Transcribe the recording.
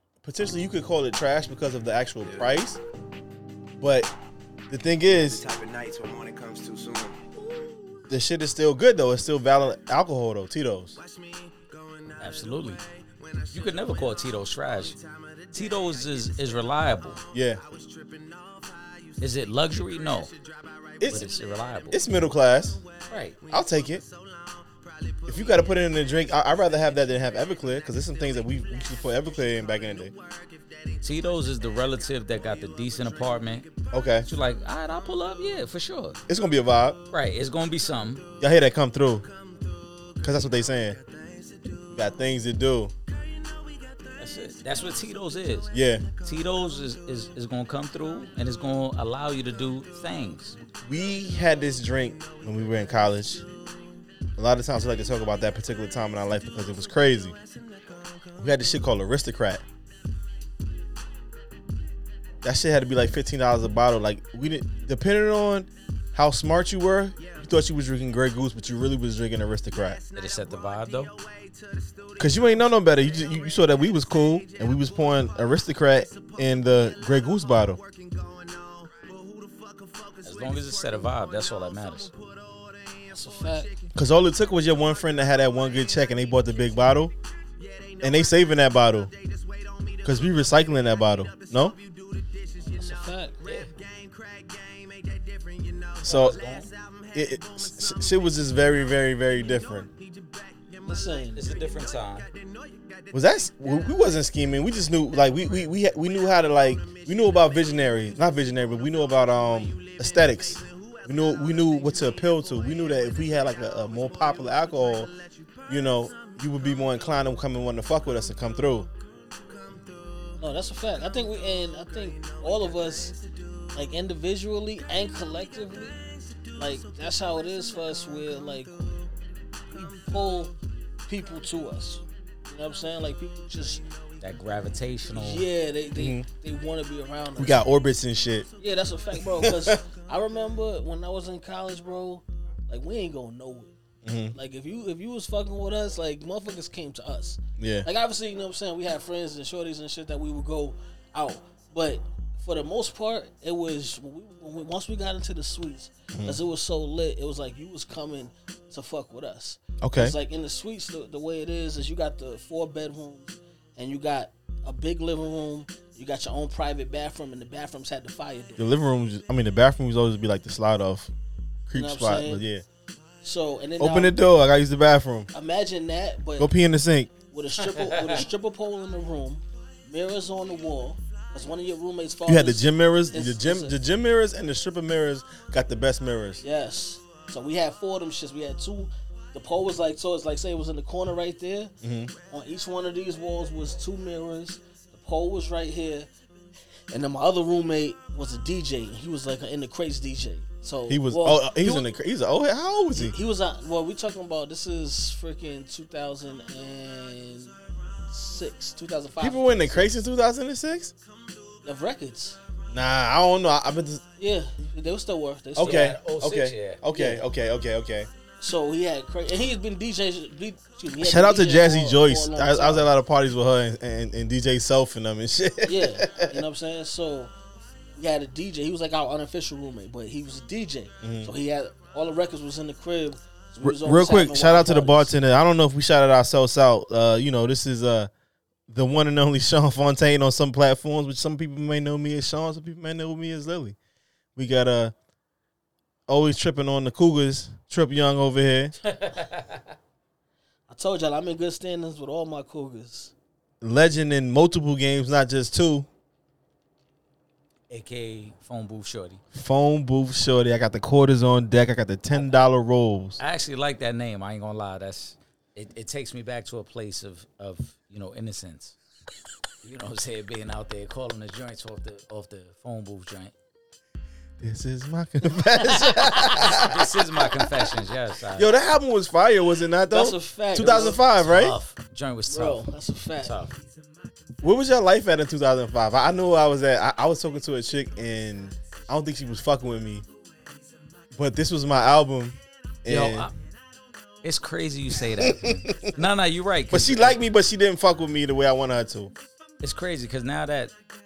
potentially you could call it trash because of the actual price, but the thing is, Type of nights when morning comes too soon. the shit is still good though. It's still valid alcohol though. Tito's. Watch me going out Absolutely. You could never call Tito's trash. Tito's is, is reliable. Yeah, Is it luxury? No. But it's it's reliable. it's middle class. right. I'll take it. If you got to put it in a drink, I, I'd rather have that than have Everclear because there's some things that we, we used to put Everclear in back in the day. Tito's is the relative that got the decent apartment. Okay, You're like, all right, I'll pull up. Yeah, for sure. it's gonna be a vibe. Right. It's going to be something. Y'all hear that come through? Cause that's what they saying. Got things to do. That's it. That's what Tito's is. Yeah, Tito's is, is, is going to come through and it's going to allow you to do things. we had this drink when we were in college. A lot of times we like to talk about that particular time in our life because it was crazy. We had this shit called Aristocrat. That shit had to be like fifteen dollars a bottle. Like we didn't, depending on how smart you were, you thought you was drinking Grey Goose, but you really was drinking Aristocrat. Did it set the vibe, though? Cause you ain't know no better. You, just, you you saw that we was cool and we was pouring Aristocrat in the Grey Goose bottle. As long as it set a vibe, that's all that matters. That's a fact. Cause all it took was your one friend that had that one good check, and they bought the big bottle, and they saving that bottle. Cause we recycling that bottle, no? That's a fact. Yeah. So, it, it s- s- shit was just very, very, very different. Listen, it's a different time. Was that s- we we wasn't scheming? We just knew like we we we, had- we knew how to like we knew about visionaries, not visionary, but we knew about um aesthetics. We knew we knew what to appeal to. We knew that if we had like a, a more popular alcohol, you know, you would be more inclined to come and want to fuck with us and come through. No, that's a fact. I think we and I think all of us, like individually and collectively, like that's how it is for us. Where like we pull people to us. You know what I'm saying? Like people just That gravitational. yeah, they they, they want to be around us. We got orbits and shit. yeah, that's a fact, bro. Because I remember when I was in college, bro. Like we ain't going nowhere. Like if you if you was fucking with us, like motherfuckers came to us. Yeah. Like obviously, you know what I'm saying. We had friends and shorties and shit that we would go out, but for the most part, it was when we, when we, once we got into the suites, because it was so lit. It was like you was coming to fuck with us. Okay. It's like in the suites, the, the way it is is you got the four bedrooms, and you got a big living room. You got your own private bathroom, and the bathrooms had the fire door. the living room, was- I mean, the bathroom was always be like the slide off creep You know what I'm spot. saying? But yeah, So and then open the now, door. Like I use the bathroom. Imagine that, but Go pee in the sink. with a stripper with a stripper pole in the room, mirrors on the wall. Cause one of your roommates. You had the fathers- gym mirrors. It's- The gym, it's a- the gym mirrors, and the stripper mirrors got the best mirrors. Yes. So we had four of them shits. We had two. The pole was like so. It's like say it was in the corner right there. Mm-hmm. On each one of these walls was two mirrors. The pole was right here, and then my other roommate was a DJ. He was like in the crates DJ. So He was. well, oh, he was in the. He's oh, how old was he? He was on. Well, we talking about this is freaking 2006, 2005. People went in the crates in 2006. of records. Nah, I don't know. I, I bet this, Yeah, they were still worth. They still okay, Yeah, 06, okay, yeah. okay, okay, okay, okay. So he had cra and he's been DJ. be- Excuse me, he had Shout been out to DJing for- Jazzy for Joyce. a long I, I was time. at a lot of parties with her and, and, and DJ Self and them and shit. yeah, you know what I'm saying. So we had a DJ. He was like our unofficial roommate, but he was a DJ. So he had all the records was in the crib. So we Mm-hmm. Re- was always real quick, having shout out to the wild parties. bartender. I don't know if we shouted ourselves out. Uh, you know, this is uh the one and only Sean Fontaine on some platforms, which some people may know me as Sean, some people may know me as Lily. We got uh always tripping on the Cougars, Trip Young over here. I told y'all I'm in good standings with all my cougars. Legend in multiple games, not just two. AKA phone booth shorty. Phone booth shorty. I got the quarters on deck. I got the ten dollar rolls. I actually like that name. I ain't gonna lie. That's it, it takes me back to a place of of you know innocence. You know what I'm saying? Being out there calling the joints off the off the phone booth joint. This is my confession. This is my confessions. Yes, I, Yo, that album was fire, was it not though? That's a fact. Two thousand five, right? tough. Joint was Bro, tough. that's a fact. Tough. Where was your life at in 2005? I I knew I was at. I, I was talking to a chick, and I don't think she was fucking with me. But this was my album, Yo, and I, It's crazy you say that. no, no, you're right. 'cause But she liked me, but she didn't fuck with me the way I wanted her to. it's crazy because now that